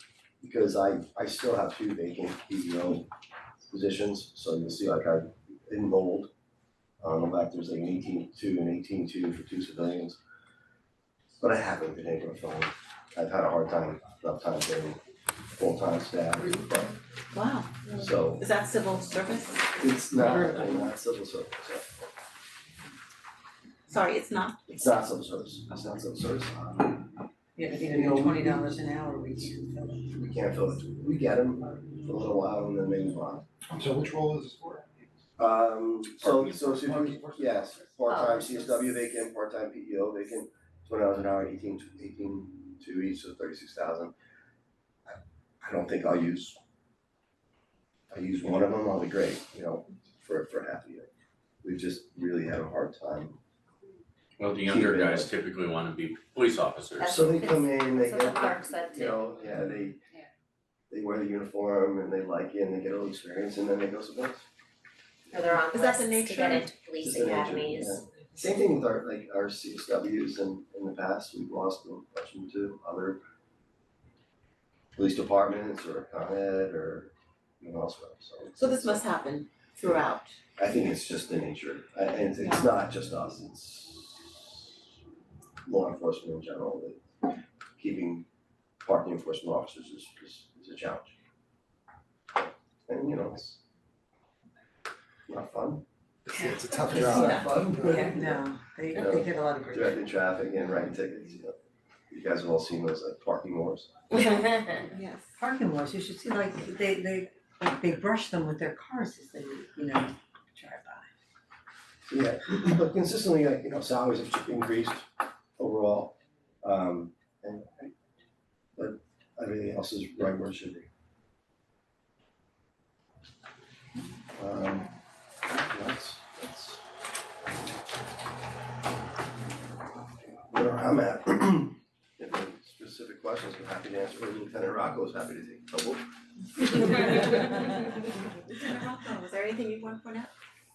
because I I still have two vacant PEO positions, so you'll see like I enrolled. Um, back there's like an eighteen two and eighteen two for two civilians. But I haven't been able to fill them. I've had a hard time, enough time getting full-time staff, but Wow, so is that civil service? it's not, I'm not civil service, so. Sorry, it's not, It's not civil service, it's not civil service. Yeah, but even at twenty dollars an hour, we can fill it. We can't fill it. We get them for a little while and then they move on. So which role is this for? Um, so, so, so, you- Parking. yes, part-time Oh, it's just- CSW vacant, part-time PEO vacant, twenty hours an hour, eighteen, to- eighteen, two each, so thirty-six thousand. I don't think I'll use, I use one of them, I'll be great, you know, for, for half a year. We've just really had a hard time. Well, the Keep younger it. guys typically wanna be police officers. That's- So they come in, they That's get, what Mark said you too. know, yeah, they, Yeah. they wear the uniform and they like it and they get a little experience and then they go somewhere else. Or they're on Is that lists the to get nature? into police Just an agent, academies. yeah. Same thing with our, like, our CSWs in, in the past, we've lost one question to other police departments or Con Ed or you know, elsewhere, so. so this must happen throughout. I think it's just the nature, I- and it's, it's Yeah. not just us, it's law enforcement in general, that keeping parking enforcement officers is, is, is a challenge. And, you know, it's not fun, It's, it's a tough Yeah. job. not fun. Yeah, no, they they get a lot of grief. directing traffic and writing tickets, you know. You guys have all seen those like parking wars. Yes. Parking lots, you should see like they they like they brush them with their cars as they, you know, drive by. So, Yeah, but consistently, like, you know, salaries have increased overall, um, and but everything else is right where it should be. Um, that's, that's. Where I'm at. If there are specific questions, I'm happy to answer, or Lieutenant Rocco is happy to take trouble. Lieutenant Rocco, was there anything you want to point out?